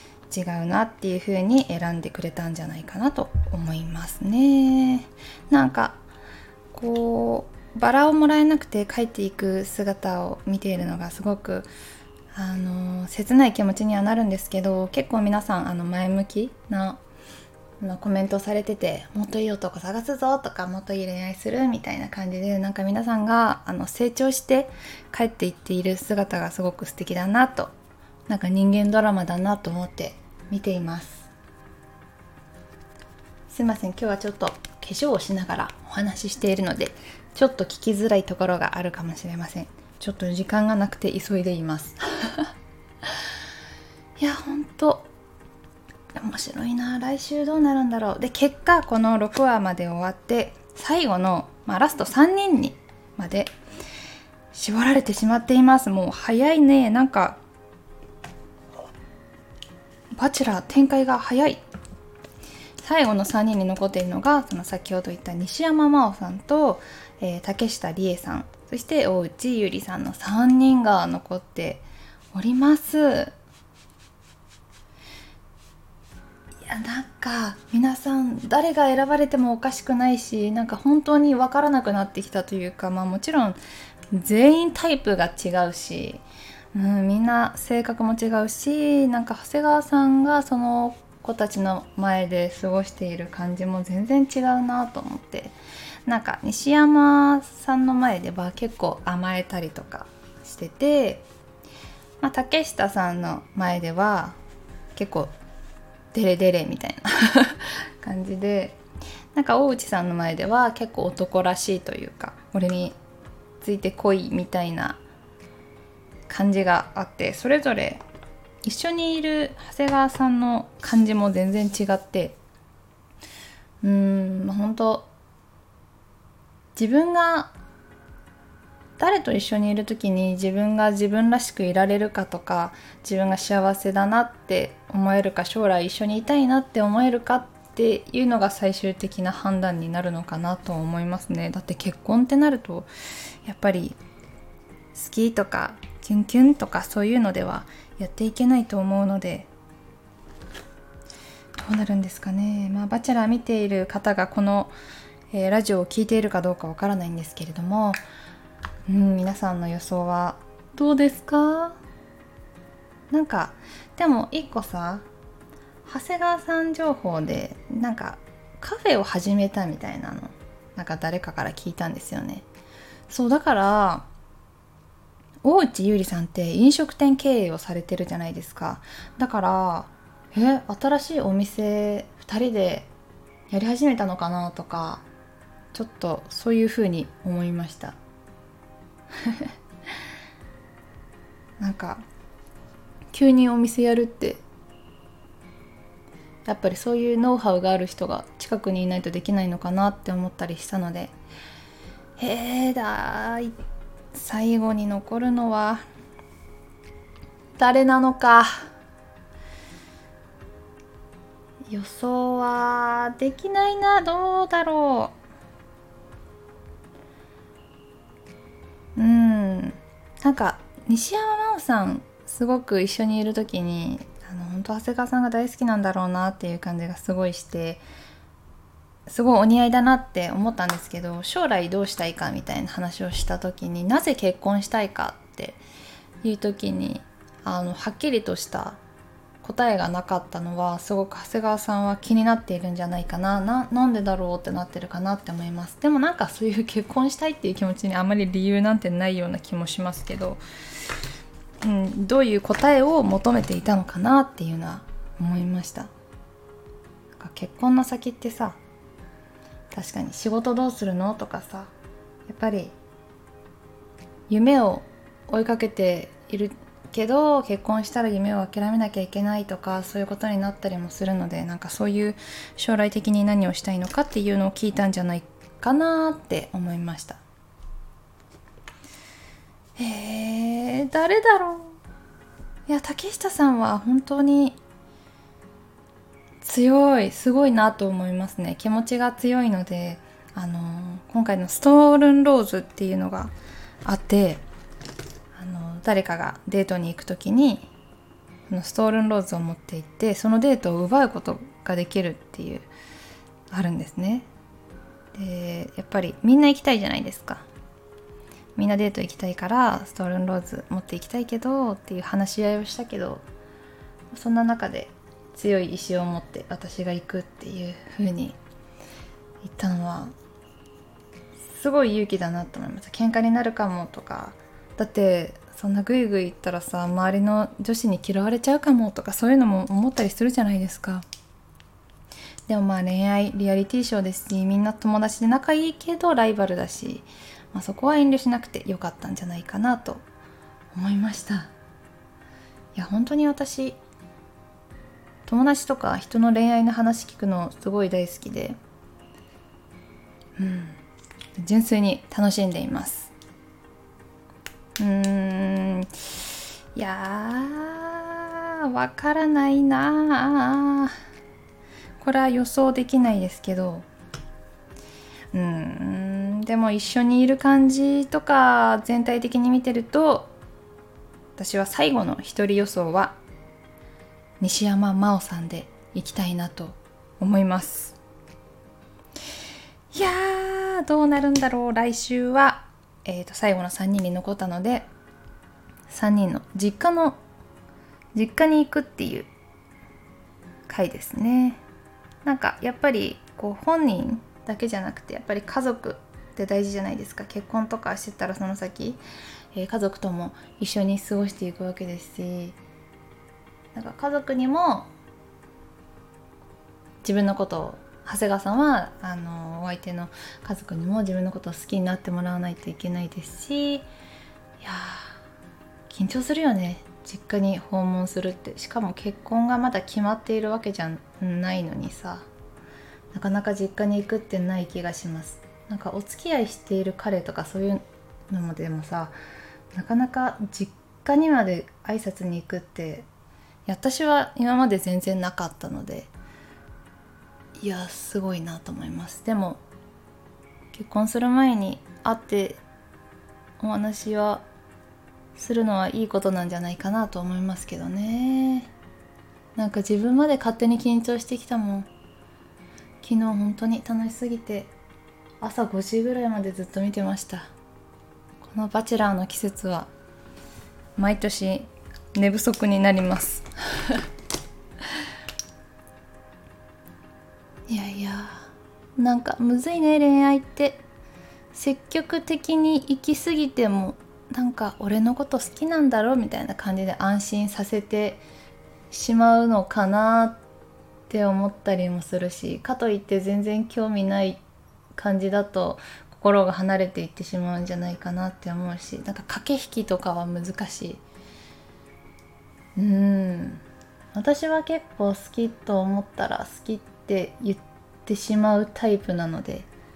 違うなっていう風に選んでくれたんじゃないかなと思いますね。なんかこうバラをもらえなくて帰っていく姿を見ているのがすごくあの切ない気持ちにはなるんですけど結構皆さんあの前向きなのコメントされててもっといい男探すぞとかもっといい恋愛するみたいな感じでなんか皆さんがあの成長して帰っていっている姿がすごく素敵だなとなんか人間ドラマだなと思って見ています。すいません今日はちょっと化粧をしながらお話ししているのでちょっと聞きづらいところがあるかもしれません。ちょっと時間がなくて急いでいます。いやほんと面白いな来週どうなるんだろう。で結果この6話まで終わって最後の、まあ、ラスト3人にまで絞られてしまっています。もう早いね。なんかバチェラー展開が早い。最後の3人に残っているのがその先ほど言った西山真央さんと、えー、竹下理恵さん。そして大内ゆりさんの3人が残っておりますいやなんか皆さん誰が選ばれてもおかしくないしなんか本当に分からなくなってきたというかまあもちろん全員タイプが違うしうん、みんな性格も違うしなんか長谷川さんがその子たちの前で過ごしている感じも全然違うなと思ってなんか西山さんの前では結構甘えたりとかしてて、まあ、竹下さんの前では結構デレデレみたいな 感じでなんか大内さんの前では結構男らしいというか俺についてこいみたいな感じがあってそれぞれ一緒にいる長谷川さんの感じも全然違ってうーん本当自分が誰と一緒にいる時に自分が自分らしくいられるかとか自分が幸せだなって思えるか将来一緒にいたいなって思えるかっていうのが最終的な判断になるのかなと思いますね。だって結婚ってなるとやっぱり好きとかキュンキュンとかそういうのではやっていけないと思うのでどうなるんですかね。まあバチェラー見ている方がこの、えー、ラジオを聴いているかどうかわからないんですけれどもうん皆さんの予想は？どうですか？なんかでも一個さ長谷川さん情報でなんかカフェを始めたみたいなのなんか誰かから聞いたんですよね。そうだから大内優里さんって飲食店経営をされてるじゃないですか。だからえ新しいお店2人でやり始めたのかな？とかちょっとそういうふうに思いました なんか急にお店やるってやっぱりそういうノウハウがある人が近くにいないとできないのかなって思ったりしたのでへえだい最後に残るのは誰なのか。予想はできないなどうだろう。うん。なんか西山真央さんすごく一緒にいる時にあの本当長谷川さんが大好きなんだろうなっていう感じがすごいしてすごいお似合いだなって思ったんですけど将来どうしたいかみたいな話をした時になぜ結婚したいかっていう時にあのはっきりとした答えがなかったのはすごく長谷川さんは気になっているんじゃないかな。ななんでだろうってなってるかなって思います。でもなんかそういう結婚したいっていう気持ちにあまり理由なんてないような気もしますけど、うん、どういう答えを求めていたのかなっていうのは思いました。なんか結婚の先ってさ確かに仕事どうするのとかさやっぱり夢を追いかけているけど結婚したら夢を諦めなきゃいけないとかそういうことになったりもするのでなんかそういう将来的に何をしたいのかっていうのを聞いたんじゃないかなって思いました。へえ誰だろう？いや竹下さんは本当に強いすごいなと思いますね。気持ちが強いのであの今回のストールンローズっていうのがあって誰かがデートに行く時にストールンローズを持って行ってそのデートを奪うことができるっていうあるんですね。でやっぱりみんな行きたいじゃないですか。みんなデート行きたいからストールンローズ持って行きたいけどっていう話し合いをしたけどそんな中で強い意志を持って私が行くっていう風に言ったのはすごい勇気だなと思います。喧嘩になるかもとか。だってそんなグイグイ言ったらさ周りの女子に嫌われちゃうかもとかそういうのも思ったりするじゃないですか。でもまあ恋愛リアリティショーですしみんな友達で仲いいけどライバルだし、まあ、そこは遠慮しなくてよかったんじゃないかなと思いました。いや本当に私友達とか人の恋愛の話聞くのすごい大好きでうん純粋に楽しんでいます。うん。いやーわからないなこれは予想できないですけど。うん。でも一緒にいる感じとか全体的に見てると私は最後の一人予想は西山真央さんでいきたいなと思います。いやーどうなるんだろう。来週は、えー、と最後の3人に残ったので3人の実家の実家に行くっていう回ですね。なんかやっぱりこう本人だけじゃなくてやっぱり家族って大事じゃないですか。結婚とかしてたらその先、えー、家族とも一緒に過ごしていくわけですしなんか家族にも自分のことを長谷川さんはあのお相手の家族にも自分のことを好きになってもらわないといけないですしいや緊張するよね。実家に訪問するって。しかも結婚がまだ決まっているわけじゃないのにさなかなか実家に行くってない気がします。なんかお付き合いしている彼とかそういうのもでもさなかなか実家にまで挨拶に行くって私は今まで全然なかったのでいやすごいなと思います。でも結婚する前に会ってお話はするのはいいことなんじゃないかなと思いますけどね。なんか自分まで勝手に緊張してきたもん。昨日本当に楽しすぎて朝5時ぐらいまでずっと見てました。この「バチェラー」の季節は毎年寝不足になります。なんかむずいね恋愛って。積極的に行き過ぎてもなんか俺のこと好きなんだろうみたいな感じで安心させてしまうのかなって思ったりもするしかといって全然興味ない感じだと心が離れていってしまうんじゃないかなって思うしなんか駆け引きとかは難しい。うん。私は結構好きと思ったら好きって言っててしまうタイプなので